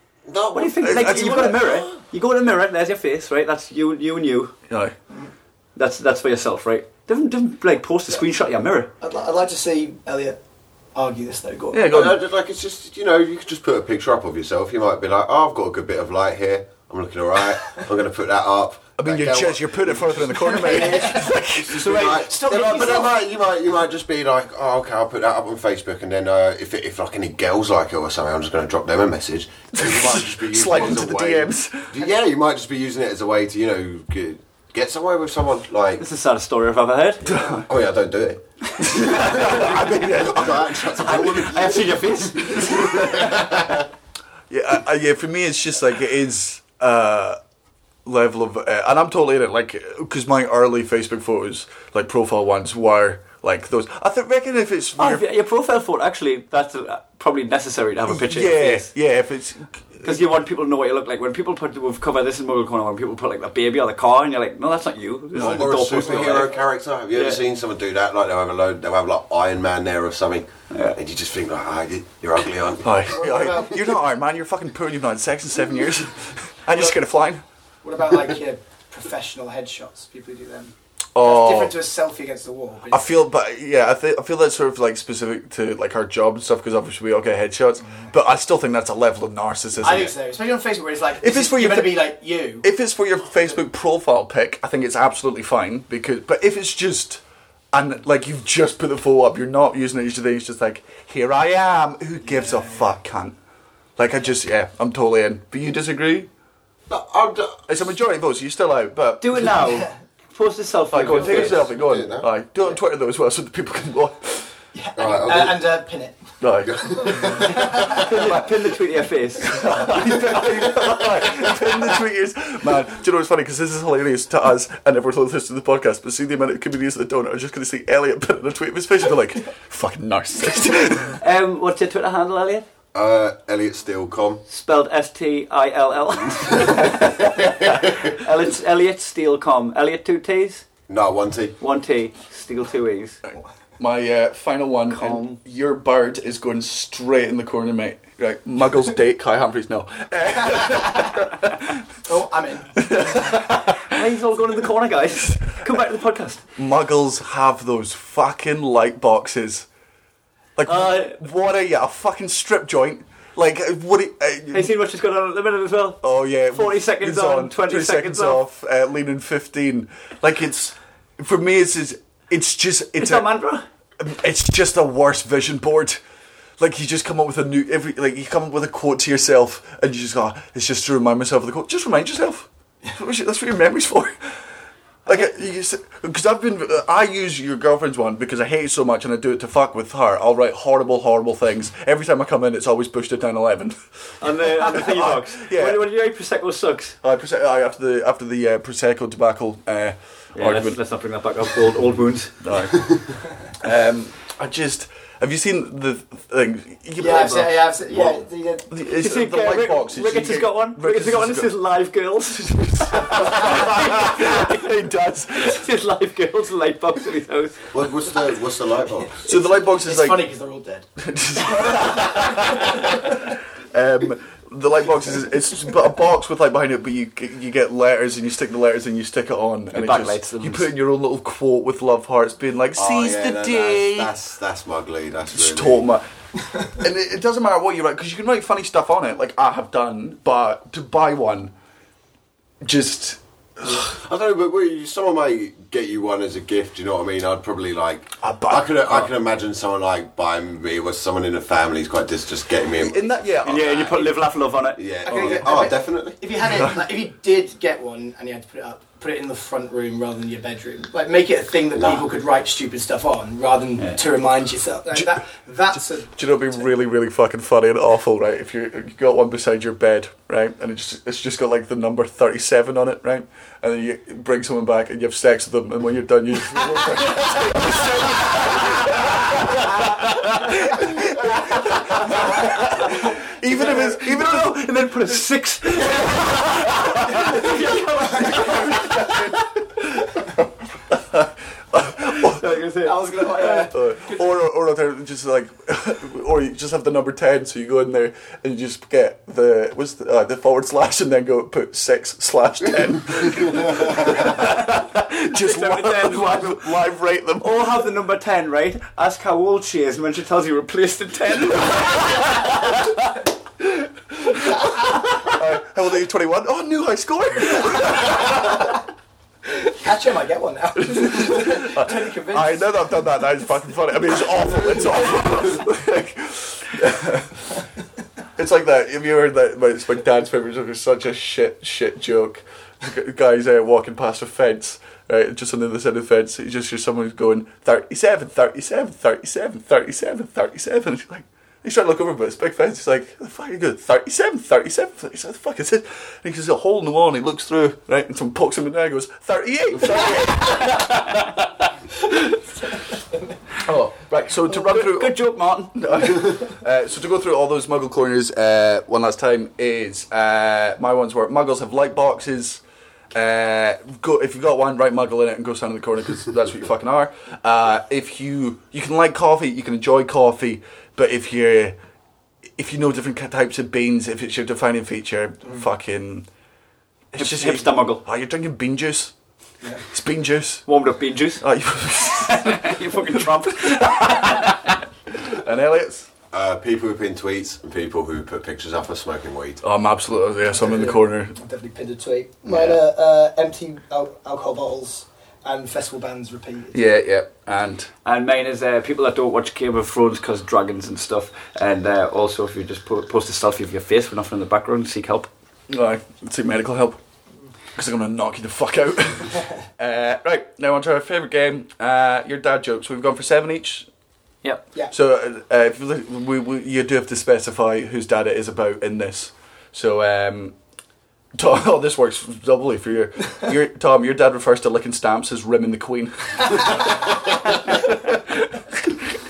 No, What do you think? Like That's you've got a mirror. You go in a mirror. There's your face, right? That's you, you and you. no. That's that's for yourself, right? Don't, don't like post a screenshot of your mirror. I'd, li- I'd like to see Elliot argue this though. Go on. Yeah, go No, on. no, just like it's just you know you could just put a picture up of yourself. You might be like, oh, I've got a good bit of light here. I'm looking alright. I'm going to put that up. I mean, That your girl- chest, you're putting it further in the corner, mate. So wait, like, stop then, making like, but yourself- then, like, you might you might just be like, oh, okay, I'll put that up on Facebook, and then uh, if if like any girls like it or something, I'm just going to drop them a message. And you might just be using Slide it as into a the way- DMs. Yeah, you might just be using it as a way to you know get, get somewhere with someone. Like, This is the saddest story I've ever heard. oh yeah, don't do it. I'm not actually- I'm a woman. I have seen your face. yeah, I, I, yeah. For me, it's just like it is uh, level of, uh, and I'm totally in it. Like, because my early Facebook photos, like profile ones, were like those. I th- reckon if it's Oh, your, your profile photo actually. That's uh, probably necessary to have a picture. of your yeah, face. yeah. If it's Because you want people to know what you look like. When people put, we've covered this in Muggle Corner, when people put like the baby or the car, and you're like, no, that's not you. This is the or a doorpost of your superhero life. character. Have you Yeah. ever seen someone do that? Like they'll have a load, they'll have like Iron Man there or something, and you just think like, ah, you- you're ugly, aren't you? Aye, aye. you're not Iron Man, you're fucking poor and you've not had sex in seven years. and you're scared of flying. What about like your professional headshots? People who do them. Oh. That's different to a selfie against the wall. but I feel, but yeah, I, th- I feel that's sort of like specific to like our job and stuff because obviously we all get headshots. But I still think that's a level of narcissism. I think so, especially on Facebook where it's like, If it's for you're your going to fa- be like you. If it's for your Facebook profile pic, I think it's absolutely fine because. But if it's just and like you've just put the photo up, you're not using it each day. It's just like here I am. Who gives a fuck, cunt? Like I just yeah, I'm totally in. But you disagree? No, I'm d- It's a majority vote, so you're still out. But Do it now. Post a selfie. Like, go on, take a selfie. Go Do it on. now. Aye. do it on Twitter though as well, so that people can watch. all right, I'll do- Uh, and uh, pin it. Aye. Pin the- pin the tweet to your face. in the tweet is man. Do you know what's funny? Because this is hilarious to us and everyone who listens to the podcast. But see the amount of comedians that don't are just going to see Elliot put in a tweet of his face and be like, "Fucking narcissist." Um, what's your Twitter handle, Elliot? uh, Elliot Steele com. Spelled S T I L L. Elliot, Elliot Steele com. Elliot two T's, No, one T. one T, Steele two E's. My uh, final one. and Calm. your bird is going straight in the corner, mate. Right, Muggles date Kai Humphries. No, Oh, I'm in. Hey, He's all going in the corner, guys. Come back to the podcast. Muggles have those fucking light boxes. Like, Uh, what are you? A fucking strip joint? Like, uh, what? Are, Have you seen what's just going on at the minute as well? Oh yeah, 40 seconds it's on, 20 seconds off, uh, leaning fifteen. Like it's for me, it's it's, it's just It's it's a mantra. it's just a worse vision board. Like you just come up with a new every like you come up with a quote to yourself, and you just go, "Ah, it's just to remind myself of the quote. Just remind yourself. That's what you- that's what your memory's for. Like because I've been, I use your girlfriend's one because I hate it so much, and I do it to fuck with her. I'll write horrible, horrible things every time I come in. It's always pushed it down eleven. On the, on the thingy box. Yeah. When, when you know Prosecco sucks. Uh, Prose- uh, after the after the uh, prosecco tobacco uh, Yeah, let's, argument, let's not bring that back up. Old, old wounds. Aye. um, I just have you seen the thing? You Yeah, I've said, yeah, I've said, yeah. Well, the- the- the- it's You think, the uh, white Rick- box. it's- Ricketts you has get- got one. Ricketts has got one. It has says live girls. got- He does. It's his live girls light box in his house. What, what's the what's the light box? So the light box is It's like funny because they're all dead. um, the light box is it's but a box with light behind it, but you g- you get letters and you stick the letters and you stick it on and it backlights just- them. You put in your own little quote with love hearts, being like, Oh, "Seize yeah, the no, day." That's, that's that's mugly. That's It's really. trauma. and it, it doesn't matter what you write because you can write funny stuff on it, like I have done, but to buy one, just I don't know, but we- someone might get you one as a gift. You know what I mean? I'd probably like. I I, buy- could. I can imagine someone like buying me or someone in the family who's quite just just getting me. in that yeah, Yeah, you put live, laugh, love on it. yeah. I Oh, could yeah. get- oh, definitely. If you had it, like, if you did get one and you had to put it up, put it in the front room rather than your bedroom. Like, make it a thing that people could write stupid stuff on rather than to remind yourself. Like, that, that's a. Do you know it'd be really, really fucking funny and awful, right? If you you got one beside your bed, right, and it's just, it's just got like the number thirty seven on it, right, and then you bring someone back and you have sex with them, and when you're done, you just even if it's even if it's, and then put a six. I was gonna. Uh, Uh, or or alternatively, just like, or you just have the number ten, so you go in there and you just get the what's the, uh, the forward slash, and then go put six slash ten. just live, live, live rate them. Oh, Or have the number 10, right? Ask how old she is, and when she tells you, replace the 10. How old are you? Twenty one. Oh, new high score. Catcher might get one now. totally convinced. I know that I've done that. That is fucking funny. I mean, it's awful. It's awful. Like, it's like that. Have you heard that? but It's my dad's favorite joke. It's such a shit, shit joke. The gu- Guy's uh, walking past a fence, right? Just on the other side of the fence. You just hear someone going 37, 37, 37, 37, 37. He's like, he's trying to look over, but it's a big fence. He's like, the fuck are you good? 37, 37, 37. The fuck is it? And he goes, a hole in the wall, and he looks through, right? And someone pokes him in the eye and goes, 38, 38. Oh, right. So to run through, Good joke, Martin. uh, so to go through all those Muggle corners uh, one last time is uh, my ones were Muggles have light boxes. Uh, go if you got one, write Muggle in it and go stand in the corner because that's what you fucking are. Uh, if you you can like coffee, you can enjoy coffee, but if you're if you know different ki- types of beans, if it's your defining feature, fucking it's Mm. Hipster Muggle. Oh, you're drinking bean juice. It's bean juice. Warmed up bean juice. Oh, you- you fucking tramp. and Elliot's. Uh, people who pin tweets and people who put pictures up of smoking weed. Oh, I'm absolutely yes. I'm in the corner. I've definitely pinned a tweet. Mine are uh, empty al- alcohol bottles and festival bands repeated. Yeah, yeah, and And mine is uh, people that don't watch Game of Thrones because dragons and stuff. And uh, also, if you just po- post a selfie of your face with nothing in the background, seek help. I seek medical help because I'm gonna knock you the fuck out. uh, right now, on to our favorite game. Uh, your dad jokes. We've gone for seven each. Yep. Yeah. So uh, if you, look, we, we, you do have to specify whose dad it is about in this. So um, Tom, oh, this works doubly for you. Your, Tom, your dad refers to licking stamps as rimming the queen.